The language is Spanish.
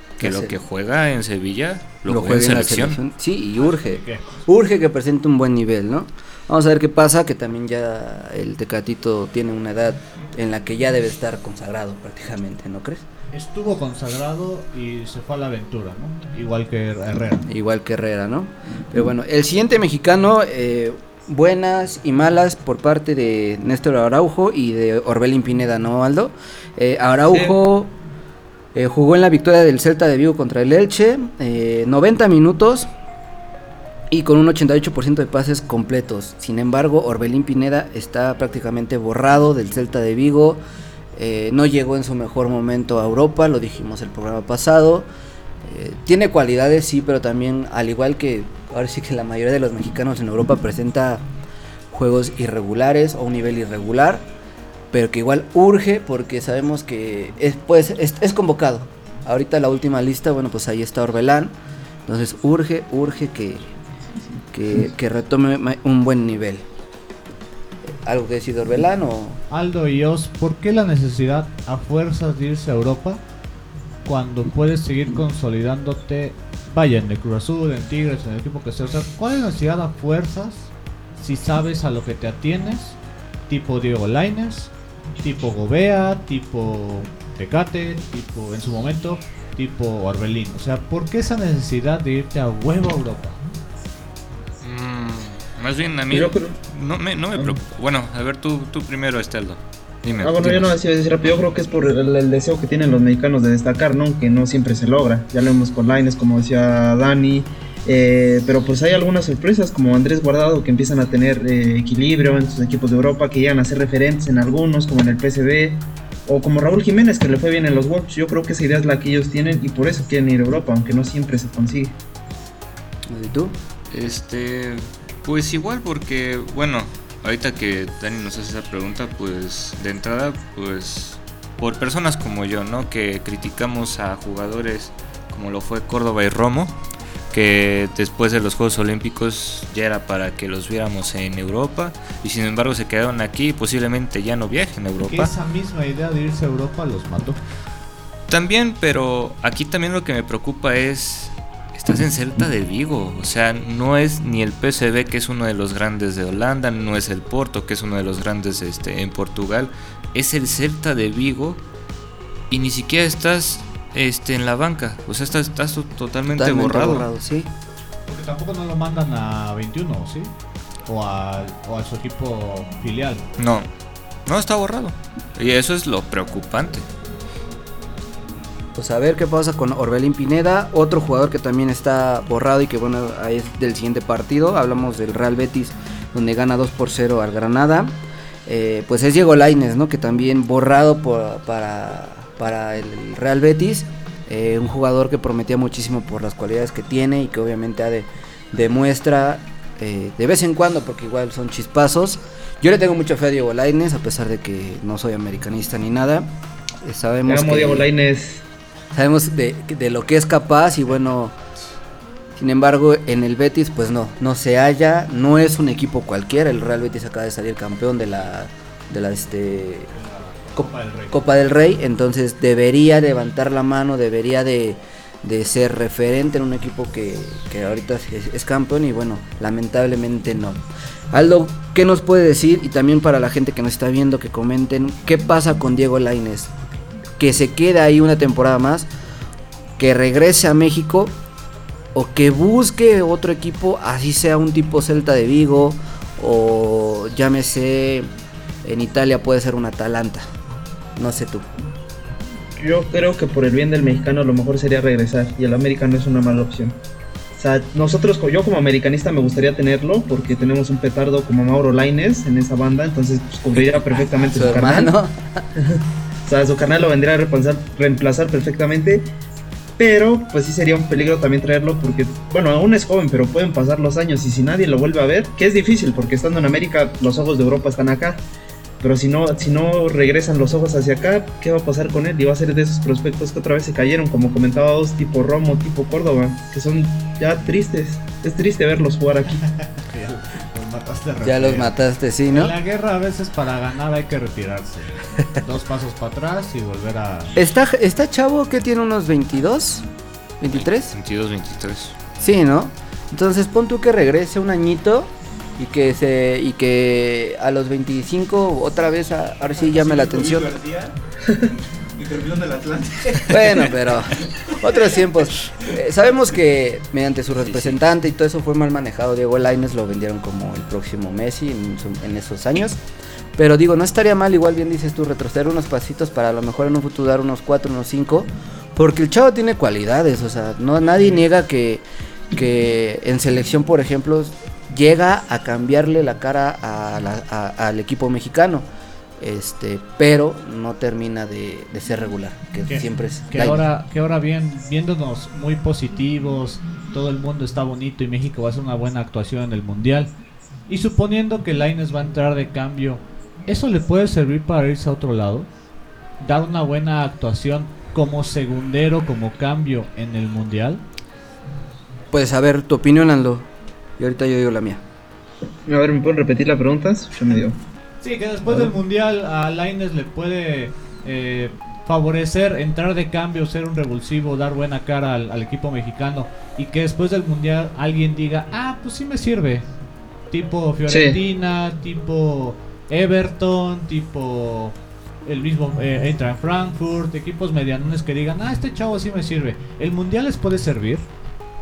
que lo que juega en Sevilla lo, juega, en, selección. Sí, y urge. Urge que presente un buen nivel, ¿no? Vamos a ver qué pasa, que también ya el Tecatito tiene una edad en la que ya debe estar consagrado prácticamente, ¿no crees? Estuvo consagrado y se fue a la aventura, ¿no? Igual que Herrera. Igual que Herrera, ¿no? Pero bueno, el siguiente mexicano, eh, buenas y malas por parte de Néstor Araujo y de Orbelín Pineda, ¿no, Aldo? Eh, Araujo eh, jugó en la victoria del Celta de Vigo contra el Elche, 90 minutos y con un 88% de pases completos. Sin embargo, Orbelín Pineda está prácticamente borrado del Celta de Vigo. Eh, no llegó en su mejor momento a Europa, lo dijimos el programa pasado. Eh, tiene cualidades, sí, pero también, al igual que ahora sí que la mayoría de los mexicanos en Europa presenta juegos irregulares o un nivel irregular, pero que igual urge porque sabemos que es, pues, es, convocado. Ahorita la última lista, bueno, pues ahí está Orbelán. Entonces urge, urge que, que, que retome un buen nivel. ¿Algo que decir Orbelán o...? Aldo y Os, ¿por qué la necesidad a fuerzas de irse a Europa cuando puedes seguir consolidándote, vaya, en el Cruz Azul, en Tigres, en el equipo que sea? O sea, ¿cuál es la necesidad a fuerzas si sabes a lo que te atienes? Tipo Diego Laines, tipo Gobea, tipo Tecate, tipo en su momento, tipo Orbelín. O sea, ¿por qué esa necesidad de irte a huevo a Europa? Más bien, a mí no me, no me preocupa. Bueno, a ver, tú, tú primero, Esteldo. Dime, ah, bueno, yo no decía decir rápido. Yo creo que es por el, deseo que tienen los mexicanos de destacar, ¿no? Que no siempre se logra. Ya lo vemos con Lines, como decía Dani. Eh, pero pues hay algunas sorpresas, como Andrés Guardado, que empiezan a tener eh, equilibrio en sus equipos de Europa, que llegan a ser referentes en algunos, como en el PSV. O como Raúl Jiménez, que le fue bien en los Wolves. Yo creo que esa idea es la que ellos tienen y por eso quieren ir a Europa, aunque no siempre se consigue. ¿Y tú? Este, pues igual porque, bueno, ahorita que Dani nos hace esa pregunta, pues de entrada, pues por personas como yo, ¿no? Que criticamos a jugadores como lo fue Córdoba y Romo, que después de los Juegos Olímpicos ya era para que los viéramos en Europa y sin embargo se quedaron aquí y posiblemente ya no viajen a Europa. esa misma idea de irse a Europa los mató. También, pero aquí también lo que me preocupa es estás en Celta de Vigo, o sea, no es ni el PSV que es uno de los grandes de Holanda, no es el Porto que es uno de los grandes este, en Portugal, es el Celta de Vigo y ni siquiera estás este, en la banca, o sea, estás, estás totalmente, borrado. sí. Porque tampoco no lo mandan a 21, ¿sí? O a, o a su equipo filial. No, no está borrado. Y eso es lo preocupante pues a ver qué pasa con Orbelín Pineda, otro jugador que también está borrado y que bueno, es del siguiente partido, hablamos del Real Betis donde gana 2 por 0 al Granada, eh, pues es Diego Laines, ¿no? que también borrado para, para el Real Betis, eh, un jugador que prometía muchísimo por las cualidades que tiene y que obviamente ha de, demuestra eh, de vez en cuando, porque igual son chispazos. Yo le tengo mucha fe a Diego Laines, a pesar de que no soy americanista ni nada. sabemos que... Diego Laines sabemos de, lo que es capaz y bueno, sin embargo en el Betis pues no, no se halla, no es un equipo cualquiera, el Real Betis acaba de salir campeón de la, de la este, Copa del, Rey. entonces debería levantar la mano, debería de, ser referente en un equipo que, ahorita es, campeón y bueno, lamentablemente no. Aldo, ¿qué nos puede decir? Y también para la gente que nos está viendo, que comenten, ¿qué pasa con Diego Laines? que se quede ahí una temporada más, que regrese a México o que busque otro equipo, así sea un tipo Celta de Vigo o llámese en Italia puede ser un Atalanta. No sé tú. Yo creo que por el bien del mexicano lo mejor sería regresar y el América no es una mala opción. O sea, nosotros, yo como americanista me gustaría tenerlo porque tenemos un petardo como Mauro Laines en esa banda, entonces pues, cubriría perfectamente Su su, canal. hermano. O sea, su canal lo vendría a reemplazar, reemplazar perfectamente. Pero pues sí sería un peligro también traerlo porque, bueno, aún es joven, pero pueden pasar los años y si nadie lo vuelve a ver, que es difícil porque estando en América los ojos de Europa están acá. Pero si no, si no regresan los ojos hacia acá, ¿qué va a pasar con él? Y va a ser de esos prospectos que otra vez se cayeron, como comentaba dos, tipo Romo, tipo Córdoba, que son ya tristes. Es triste verlos jugar aquí. Los mataste Ya los mataste, sí, En ¿no? la guerra a veces para ganar hay que retirarse. Dos pasos para atrás y volver a... ¿Está, está chavo que tiene unos 22? ¿23? 22, 23. Sí, ¿no? Entonces pon tú que regrese un añito y que se y que a los 25 otra vez a, ahora sí llame la atención. Y campeón del Atlante. Bueno, pero otros tiempos. Eh, sabemos que mediante su representante y todo eso fue mal manejado. Diego Laines lo vendieron como el próximo Messi en, su- en esos años. Pero digo, no estaría mal, igual bien dices tú, retroceder unos pasitos para a lo mejor en un futuro dar unos 4, unos 5. Porque el chavo tiene cualidades, o sea, no nadie niega que, que en selección, por ejemplo, llega a cambiarle la cara a la- a- al equipo mexicano. Este, pero no termina de, de ser regular, que Que- siempre es Que ahora, que ahora bien, viéndonos muy positivos, todo el mundo está bonito y México va a hacer una buena actuación en el Mundial. Y suponiendo que Laines va a entrar de cambio, ¿eso le puede servir para irse a otro lado? Dar una buena actuación como segundero, como cambio en el Mundial. Pues a ver, tu opinión, Aldo. Y ahorita yo digo la mía. A ver, ¿me pueden repetir la pregunta? Se me dio. Sí, que después del Mundial a Laines le puede eh, favorecer entrar de cambio, ser un revulsivo, dar buena cara al, al equipo mexicano y que después del Mundial alguien diga, ah, pues sí me sirve. Tipo Fiorentina, tipo Everton, tipo el mismo eh, Eintracht Frankfurt, equipos medianones que digan, ah, este chavo sí me sirve. ¿El Mundial les puede servir?